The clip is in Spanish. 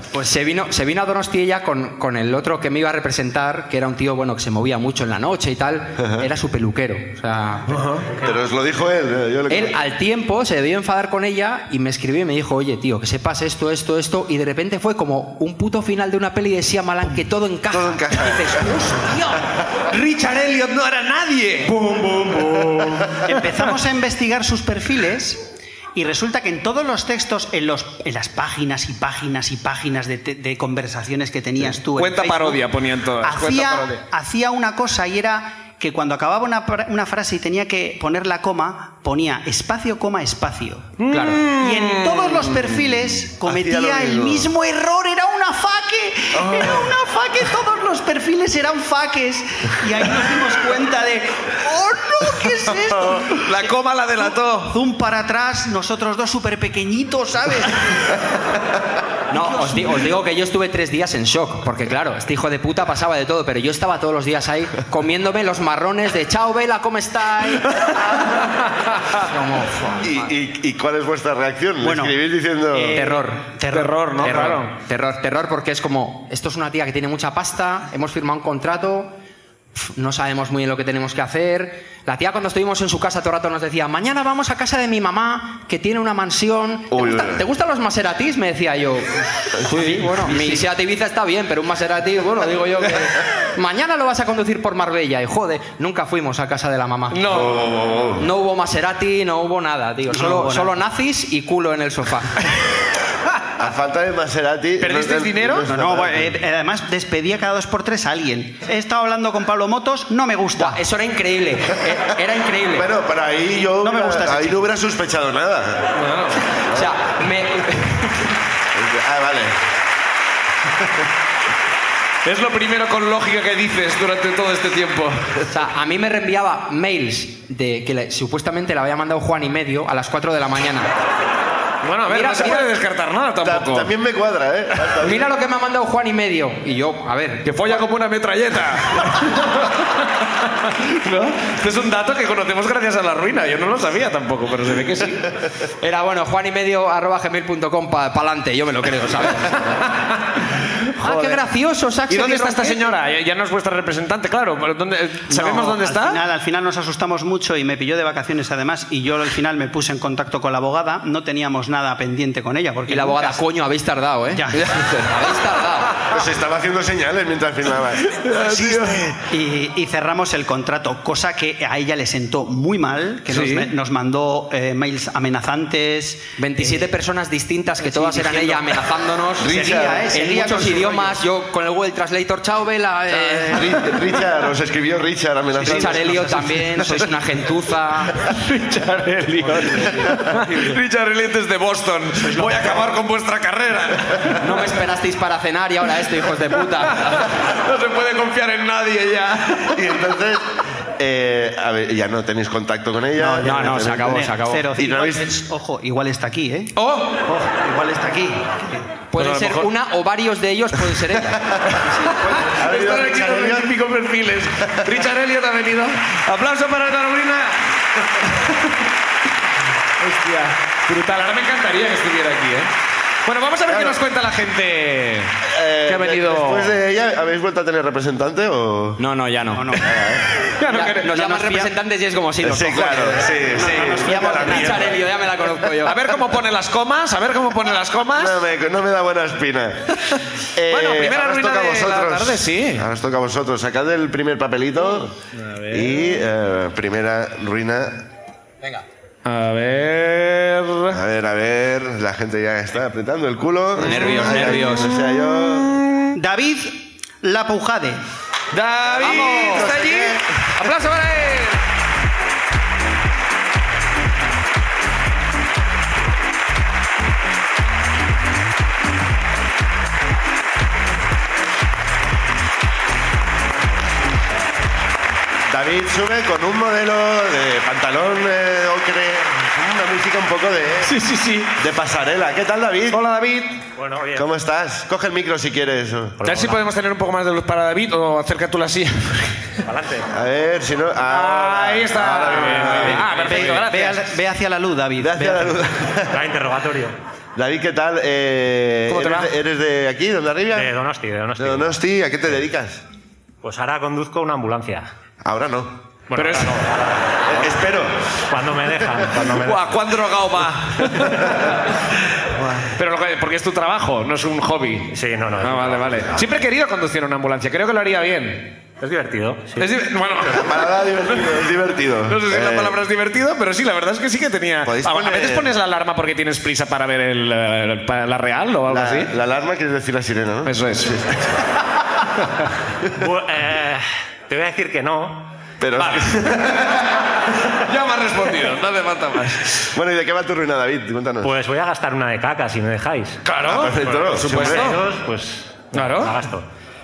Pues se vino, se vino a Donosti ella con, con el otro que me iba a representar, que era un tío bueno que se movía mucho en la noche y tal. Era su peluquero. O sea, Pero os lo dijo él. eh, Yo le él al tiempo se debió enfadar con ella y me escribió y me dijo, oye tío, que sepas esto, esto, esto. Y de repente fue como un puto final de una peli de Shyamalan que todo encaja. Todo encaja. Y dices, "Hostia". Richard Elliot no era nadie. Empezamos a investigar sus perfiles y resulta que en todos los textos, en, los, en las páginas y páginas y páginas de, te- de conversaciones que tenías tú. en Cuenta Facebook, parodia ponían todas. cuenta hacía, parodia. hacía una cosa y era que cuando acababa una, pra- una frase y tenía que poner la coma, ponía espacio, coma, espacio. Claro. Y en todos los perfiles cometía Hacía lo el mismo mismo. Ah. error, era una faque, era una faque, todos los perfiles eran faques. Y ahí nos dimos cuenta de, oh no, ¿qué es esto? La coma la delató. Zoom para atrás, nosotros dos súper pequeñitos, ¿sabes? No, os, di- os digo que yo estuve tres días en shock, porque claro, este hijo de puta pasaba de todo, pero yo estaba todos los días ahí comiéndome los marrones de chao Vela, ¿cómo estáis? Como, digo. "Fua, madre". ¿Y, y, y cuál es vuestra reacción? Bueno, ¿Le escribís diciendo... eh, terror. terror. Terror, ¿no? terror, Claro. terror, terror, porque es como, esto es una tía que tiene mucha pasta, hemos firmado un contrato, pf, no sabemos muy bien lo que tenemos que hacer. La tía cuando estuvimos en su casa todo el rato nos decía, mañana vamos a casa de mi mamá, que tiene una mansión. ¿Te, Uy, gusta- uy, uy. te gustan los Maseratis? Me decía yo. Sí, bueno, mi Seat Ibiza está bien, pero un Maserati, bueno, digo yo que... Mañana lo vas a conducir por Marbella y joder, nunca fuimos a casa de la mamá. No. oh, oh, oh. No hubo Maserati, no hubo nada, No tío. Solo, hubo nada. solo nazis y culo en el sofá. A falta de Maserati... ¿Perdisteis no- dinero? está No, no, mal. bueno, eh, además despedía cada dos por tres a alguien. He estado hablando con Pablo Motos, no me Ah. gusta. Buah, eso era increíble. e- Era increíble. Bueno, pero ahí yo... No me gusta ese Ahí chico. no hubiera sospechado nada. O sea, me- Ah, vale. Es lo primero con lógica que dices durante todo este tiempo. o sea, a mí me reenviaba mails de que le- supuestamente la había mandado Juan y medio a las 4 de la mañana. Bueno, a ver, Mira, no se mira. puede descartar nada Ta- tampoco. también me cuadra, ¿eh? Mira lo que me ha mandado Juan y medio. Y yo, a ver. Que folla como una metralleta. ¿No? Este es un dato que conocemos gracias a la ruina. Yo no lo sabía tampoco, pero se ve que sí. Era bueno, Juan y medio arroba gmail.com para adelante. Yo me lo creo, ¿sabes? ah, qué gracioso, Saxon. ¿Y dónde está esta señora? Ya- Ya no es vuestra representante, claro. pero ¿dónde- eh, ¿Sabemos No, dónde al está? final- al final nos asustamos mucho y me pilló de vacaciones además y yo al final me puse en contacto con la abogada. No teníamos nada pendiente con ella porque Y la nunca- abogada, coño, habéis tardado, ¿eh? Ya. Habéis tardado. Pues estaba haciendo señales mientras filmaba. Y, y cerramos el contrato, cosa que a ella le sentó muy mal, que Sí. nos, nos mandó eh, mails amenazantes. eh, 27 personas distintas que sí, todas eran diciendo- ella amenazándonos. Richard, Seguía, ¿eh? en Seguía con muchos su idiomas, yo con el Google Translator, chao, vela. eh, Ri- Richard, os escribió Richard amenazando. Richard Elliot también, sois una gentuza. Richard Elliot. Richard Elliot es de Boston. Voy a acabar con vuestra carrera. No me esperasteis para cenar y ahora esto, hijos de puta. No se puede confiar en nadie ya. Y entonces, eh, a ver, ya no tenéis contacto con ella. No, no, se acabó, Cero, se acabó. cero. ¿Y no Igual- habéis- Ojo, igual está aquí, ¿eh? ¡Oh! Ojo, igual está aquí. Pueden Pero a lo ser mejor- una o varios de ellos, pueden ser ella. Ha venido Están aquí Richard los Elliot. veintipico perfiles. Richard Elliot ha venido. Aplauso para Carolina. Hostia, brutal. Ahora me encantaría que estuviera aquí, ¿eh? Bueno, vamos a ver qué Claro. nos cuenta la gente que ha Eh, venido. Después de ella, ¿habéis vuelto a tener representante o...? No, no, ya no. Ya no Ya, queremos- nos ya llaman nos fía- representantes y es como si los sí, claro, sí, sí. fiamos Vete a de la Nacho mierda. Aurelio, ya me la conozco yo. A ver cómo pone las comas, a ver cómo pone las comas. No me, no me da buena espina. Eh, Bueno, primera ahora os ruina toca a de la vosotros. tarde, sí. Ahora os toca a vosotros. Sacad el primer papelito y eh, primera ruina. Venga. A ver. A ver, a ver, la gente ya está apretando el culo. Nervios, nervios. O sea, yo... David Lapujade. David Vamos, está no sé allí. qué. Aplauso para él. David sube con un modelo de pantalón eh, ocre, una música un poco de, Sí, sí, sí. de pasarela. ¿Qué tal, David? Hola, David. Bueno, bien. ¿Cómo estás? Coge el micro si quieres. o- A ver si podemos tener un poco más de luz para David o acerca tú la silla. Adelante. A ver, si no... ah, ahora- Ahí está. ahora bien, bien. Ah, perfecto, Ve- ve, gracias. al- ve hacia la luz, David. Gracias, Ve- David. La interrogatorio. David, ¿qué tal? Eh, ¿Cómo te eres, va? de, eres de aquí, donde arriba? De Donosti, de Donosti. De Donosti, ¿a qué te dedicas? Pues ahora conduzco una ambulancia. Ahora no. Bueno, Pero ahora es- no, ahora- Eh, espero. cuando me dejan, cuando me dejan. Guau, cuán drogado va. Pero lo que- porque es tu trabajo, no es un hobby. Sí, no, no. Ah, vale, vale. Siempre he querido conducir una ambulancia, creo que lo haría bien. Es divertido. sí. Es di- bueno, Para nada divertido, es divertido. no sé si la Eh, palabra es divertido, pero sí, la verdad es que sí que tenía. Podéis Ah, bueno, A poner- veces pones la alarma porque tienes prisa para ver el, eh, para la real o algo la, así. la alarma quiere decir la sirena, ¿no? Eso es. Bu- eh, te voy a decir que no. Pero, Ya me has respondido, no hace falta más. bueno, ¿y de qué va tu ruina, David? Cuéntanos. Pues voy a gastar una de caca si me dejáis. Claro, Ah, perfecto, no, por supuesto. siempre. Dos, pues. Claro. La gasto.